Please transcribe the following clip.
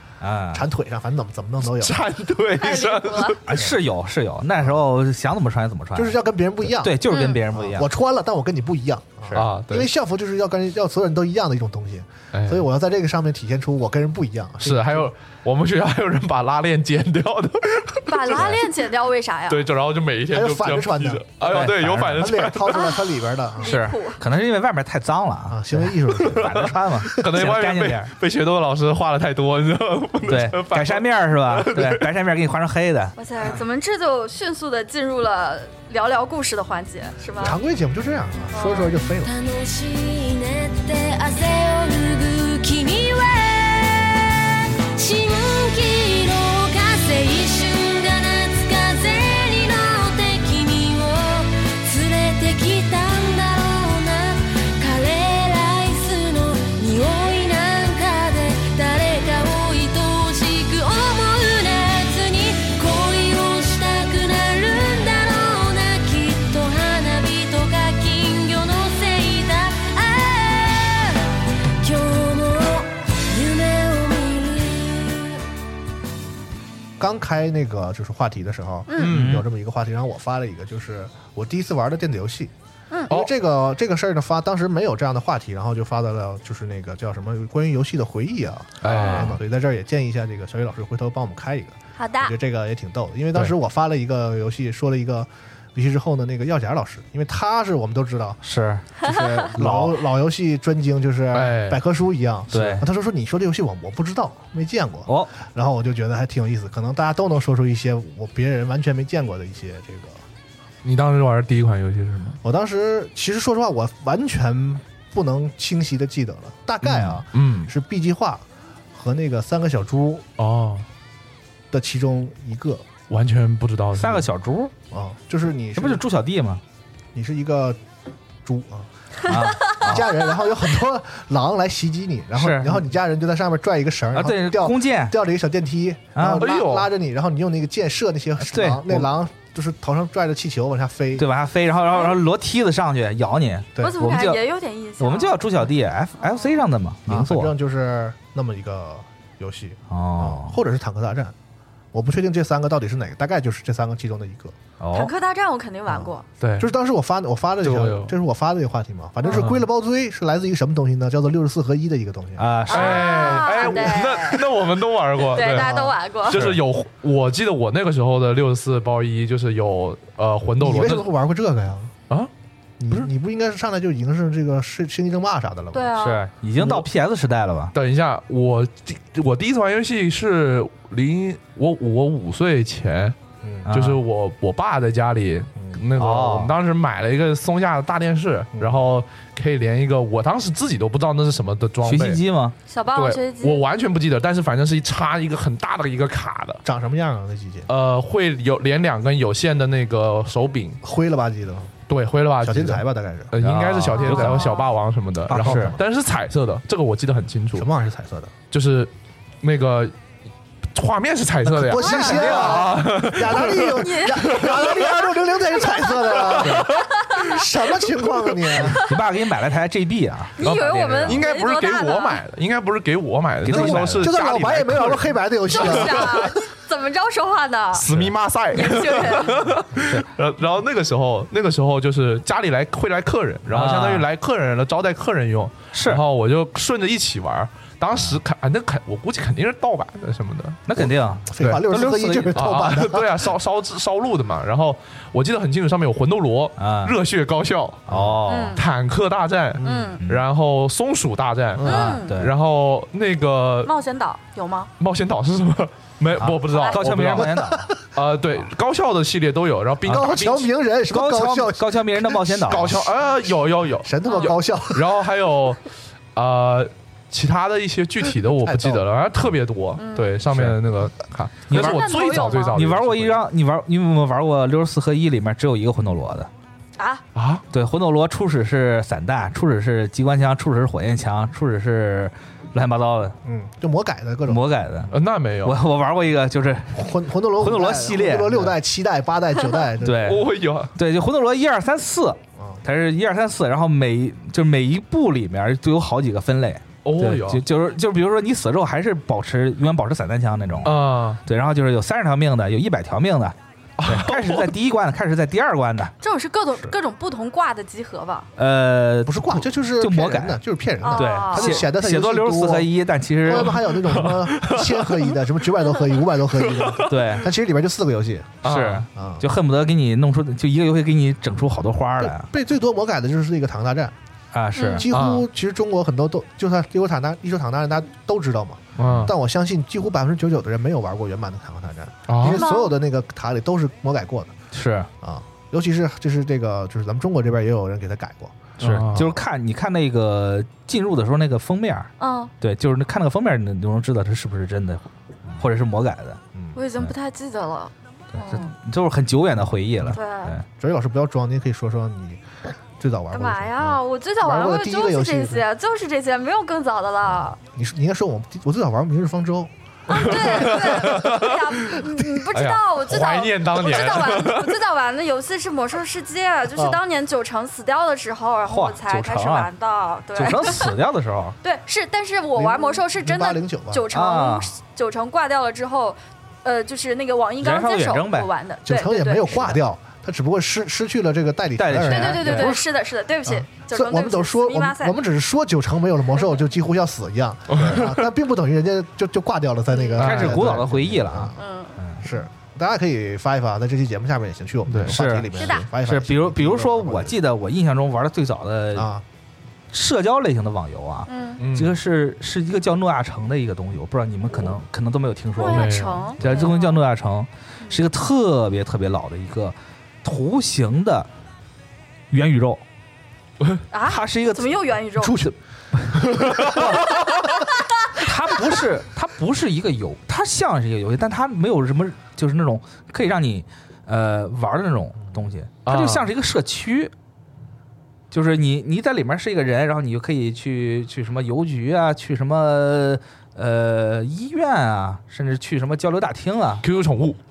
啊，缠腿上，反正怎么怎么弄都有，站队太离上谱了，啊是有是有，那时候想怎么穿怎么穿，就是要跟别人不一样。对，就是跟嗯别人不一样。我穿了，但我跟你不一样。是啊对因为校服就是要跟要所有人都一样的一种东西，哎所以我要在这个上面体现出我跟人不一样。是还有我们学校还有人把拉链剪掉的，把拉链剪掉，为啥呀？对，就然后就每一天还有就反着这样穿的披哎呦，对，对有反反着着把穿脸，掏出来，它里边的啊是谱，可能是因为外面太脏了啊啊，，行为艺术是吧反着穿 嘛，可能显得外干面净点儿被。被学斗老师画的太多，你知道吗？ 对，善改扇面儿是吧？ 对，白扇面儿给你画成黑的。哇塞，怎么这就迅速的进入了聊聊故事的环节，是吗？常规节目就这样啊，说着说着就飞了。楽しいねって汗を拭う君は新規の風一瞬が夏風に乗って君を連れてきたんだろうなカレーライスの匂いなんかで誰かを愛おしく思う夏に恋をしたくなるんだろうなきっと花火とか金魚のせいだああ今日の夢を見る刚开那个就是话题的时候，嗯有这么一个话题，然后我发了一个，就是我第一次玩的电子游戏。嗯因为这个这个事儿呢，发当时没有这样的话题，然后就发到了就是那个叫什么关于游戏的回忆啊，哎所以在这儿也建议一下这个小雨老师，回头帮我们开一个。好的我觉得这个也挺逗的，因为当时对我发了一个游戏，说了一个游戏之后呢，那个药贾老师，因为他是我们都知道， 是，就是老老游戏专精，就是哎百科书一样。对然后他说说你说这游戏我我不知道，没见过。 哦，然后我就觉得还挺有意思，可能大家都能说出一些我别人完全没见过的一些这个。你当时玩的第一款游戏是什么？我当时其实说实话，我完全不能清晰的记得了，大概啊、嗯，是 B 计划和那个三个小猪哦，的其中一个完全不知道三个小猪，啊，就是你这是不就猪小弟吗？你是一个猪 啊，啊一家人，然后有很多狼来袭击你，然后是然后你家人就在上面拽一个绳儿，啊，然后 对，掉弓箭，掉了一个小电梯，然后哎拉、呦拉着你，然后你用那个箭射那些对狼，那我狼就是头上拽着气球往下飞，对，往下飞，然后然后然后罗梯子上去咬你。对我怎么我们感就觉也有点意思啊？我们就叫猪小弟，F F C 上的嘛，啊，名反作正就是那么一个游戏啊哦，或者是坦克大战，我不确定这三个到底是哪个，大概就是这三个其中的一个。坦哦，克大战，我肯定玩过。对，就是当时我发我发的这这个我个有，嗯这是我发的一个话题嘛，反正是归了包堆，是来自于什么东西呢？叫做六十四合一的一个东西。啊，嗯是哎哎，我对那那我们都玩过，对，大家都玩过。就是有，我记得我那个时候的六十四包一就是有呃魂斗你罗为什么会玩过这个呀？啊，你不是你不应该是上来就已经是这个是星际争霸啥的了吗？对啊，是已经到 P S 时代了吧？等一下，我第我第一次玩游戏是零我我五岁前，嗯啊就是我我爸在家里嗯那个哦我们当时买了一个松下的大电视，然后可以连一个，我当时自己都不知道那是什么的装学备。习机吗？小霸王哦学对习，我机，完全不记得，但是反正是一插一个很大的一个卡的，长什么样啊？那机器呃，会有连两根有线的那个手柄，灰了吧唧的吗，对，灰了吧唧的小天才吧，大概是呃，应该是小天才和小霸王什么的，啊然后是但是是彩色的，这个我记得很清楚什，么玩意儿是彩色的？就是那个画面是彩色的呀多，新鲜啊！雅达利有雅雅达利二六零零才是彩色的呀，什么情况啊你？ 你爸给你买了台 GB 啊？你以为我们应该不是给我啊买的，应该不是给我买的，那时候是这算老白也没玩过过黑白的游戏就是啊。啊，你怎么着说话 呢？死密骂赛，年轻人， 然后然后那个时候那个时候就是家里来会来客人，然后相当于啊来客人了招待客人用，是然后我就顺着一起玩。当时看啊，那肯我估计肯定是盗版的什么的，那肯定废话，对六十四个亿就是盗版啊的啊。对啊，烧烧制烧录的嘛。然后我记得很清楚，上面有魂斗罗、啊热血高校、哦嗯坦克大战，嗯，然后松鼠大战，啊，对，然后那个冒险岛有吗？冒险岛是什么？没，我不知道。高我桥不知名人道冒险岛，呃，对，高校的系列都有，然后冰啊高高桥名人什么 高高桥校？高桥名人的冒险岛，高校啊，有有有，神他妈高校！然后还有呃。其他的一些具体的我不记得了，反正特别多。嗯对，上面的那个卡，你那是玩我那最头早有最吗早的你游玩戏过一会张？你玩你有没有玩过六十四合一？里面只有一个魂斗罗的。啊，啊？对，魂斗罗初始是散弹，初始是机关枪，初始是火焰枪，初始是乱七八糟的嗯，就魔改的各种魔改的。呃，那没有，我 我玩过一个，就是魂魂斗罗五代、魂斗罗系列魂斗罗六代、七代、八代、九代。对对我有，对，就魂斗罗一二三四，它是一二三四，然后每就是每一部里面就有好几个分类。哦对，有就就是就是比如说你死了之后还是保持永远保持散弹枪那种。啊，对，然后就是有三十条命的，有一百条命的。对，开始是在第一关的，开始是在第二关的。这种是各种各种不同挂的集合吧？呃，不是挂，这就是就魔改骗人的，就是骗人啊的。对它，就写显得它写作游戏多流四合一，但其实他们还有那种什么千合一的，什么九百多合一、五百多合一的， 对但其实里边就四个游戏是啊啊。就恨不得给你弄出就一个游戏给你整出好多花儿被来被最多魔改的就是那个《坦克大战啊！是》，几乎其实中国很多都就算一说坦克大一说坦克大战，大家都知道嘛。啊但我相信几乎百分之九十九的人没有玩过原版的《坦克大战》，因为啊！所有的那个塔里都是魔改过的是啊。尤其是就是这个就是咱们中国这边也有人给他改过，是啊，就是看你看那个进入的时候那个封面儿，嗯，对，就是看那个封面儿，你你就能知道它是不是真的，嗯或者是魔改的。我已经不太记得了。对，嗯，这就是很久远的回忆哎了。对对，哲宇老师不要装，您可以说说你最早玩干过的嘛什么呀？我最早嗯玩玩过过的的第一个游就是戏这是些，就是这些，没有更早的了。啊你说你应该说我们我最早玩《明日方舟》，对对，哎呀，嗯不知道，我最早怀念当年我最 早玩，我最早玩的游戏是《魔兽世界》，哦就是当年九成死掉的时候，然后嚯我才开啊始玩的。对九成死掉的时 候对是，但是我玩魔兽是真的0809吧九啊成九成挂掉了之后，呃，就是那个网易刚燃烧接手远征呗我玩的，九对成对也对没有挂掉，他只不过失失去了这个代理代理而已啊对权对对对对对，是的，是的，对不起，九所以成嗯我们都说，对我不起死密们码赛我们只是说九成没有了魔兽就几乎要死一 样，啊但并不等于人家就就挂掉了，在那个哎开始古老对的回忆了啊啊。嗯，是，大家可以发一发，在这期节目下面也行，去我们的对哎话题是里面是的发一发是，也行。比如比如说，嗯我记得我印象中玩的最早的啊，社交类型的网游啊，嗯，嗯这个是是一个叫诺亚城的一个东西，我不知道你们可能可能都没有听说诺过。亚没有城，对，这东西叫诺亚城，是一个特别特别老的一个图形的元宇宙，啊，它是一个怎么又元宇宙？ 去。它不是，它不是一个游，它像是一个游戏，但它没有什么，就是那种可以让你呃玩的那种东西，啊它就像是一个社区，就是你你在里面是一个人，然后你就可以去去什么邮局啊，去什么呃医院啊，甚至去什么交流大厅啊， QQ 宠物